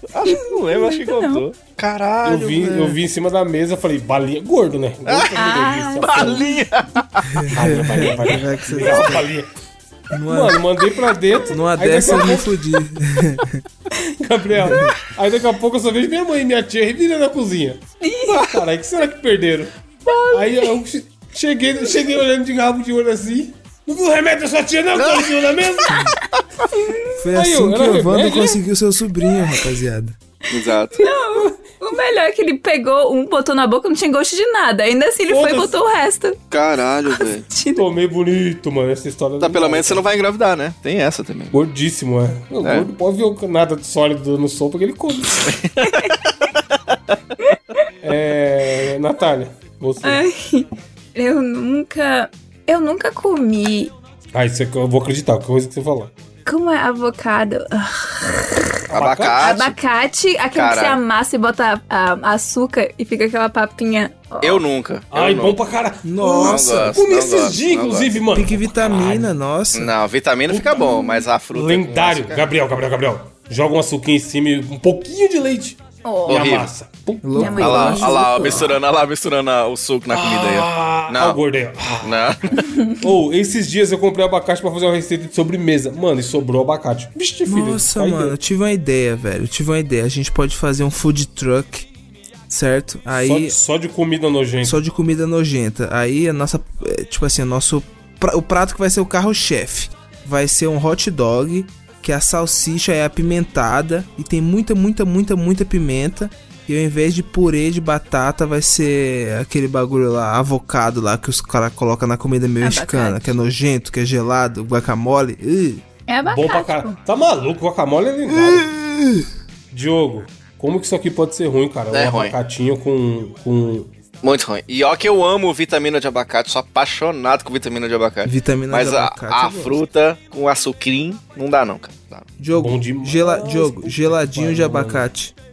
Acho que não lembro, acho que contou. Caralho, Eu vi, eu vi em cima da mesa, falei, balinha, gordo, né? Gordo, ah, Balinha! balinha, balinha, balinha. Vai que você- tá- Pegava a balinha. Numa, Mano, mandei pra dentro. numa aí dessa eu daqui me a pouco, fudi. Gabriel, aí daqui a pouco eu só vejo minha mãe e minha tia revirando na cozinha. Ah, Caralho, o que será que perderam? Aí eu che- cheguei, cheguei olhando de rabo de olho assim. Não viu o remédio da sua tia, não? Que ela viu na mesa? Foi Aí, assim era que o Evandro remédio, né? conseguiu seu sobrinho, rapaziada. Exato. O melhor é que ele pegou um, botou na boca, não tinha gosto de nada. Ainda assim, ele foi e Foda-se. botou o resto. Caralho, velho. Tira. Tomei bonito, mano, essa história. Tá, do- pelo menos você não vai engravidar, né? Tem essa também. Gordíssimo, é. O É. gordo pode ver nada de sólido no sopa que ele come. é. Natália, você. Ai, eu nunca. Eu nunca comi. Ah, isso aqui eu vou acreditar, que coisa que você falar. Como é avocado? Ah, Abacate. Abacate, aquele que você Caralho. amassa e bota ah, açúcar e fica aquela papinha. ó. Eu nunca. eu Ai, bom nunca. pra caralho. Nossa, Não gosto, Comi não esses gosto, dias, não inclusive, mano. Pique vitamina, nossa. Não, vitamina fica bom, mas a fruta. é Lendário. Gabriel, Gabriel, Gabriel. Joga um açuquinho em cima e um pouquinho de leite. Ó. E Horrível. amassa. Minha mãe Olha lá, gosta. olha lá, ó, misturando, olha lá, misturando ah, o suco na comida aí. ó. Ah, Não. ó o gordo aí, ó. Não. Ou, esses dias eu comprei abacate pra fazer uma receita de sobremesa. Mano, e sobrou abacate. Vixe, filho. Nossa, vai mano, eu dentro. tive uma ideia, velho. Eu tive uma ideia. A gente pode fazer um food truck, certo? Aí Só, só, só de comida nojenta. de comida nojenta. Aí a nossa, eh, tipo assim, o nosso pra- o prato que vai ser o carro-chefe vai ser um hot dog que a salsicha é apimentada e tem muita, muita, muita, muita pimenta. E ao invés de purê de batata, vai ser aquele bagulho lá, avocado lá, que os caras colocam na comida mexicana, Abacate. que é nojento, que é gelado, guacamole. Ih. É Bom pra abacate. caralho. pô. Tá maluco, guacamole é lendário. Diogo, como que isso aqui pode ser ruim, cara? É um ruim. abacatinho com, com Muito ruim. E ó que eu amo vitamina de abacate, sou apaixonado com vitamina de abacate. Vitamina Mas de a- abacate a, eu gosto. fruta com açucrinho não dá não, cara. Não. Diogo, Bom demais, gela- puta Diogo que geladinho pariu, de abacate.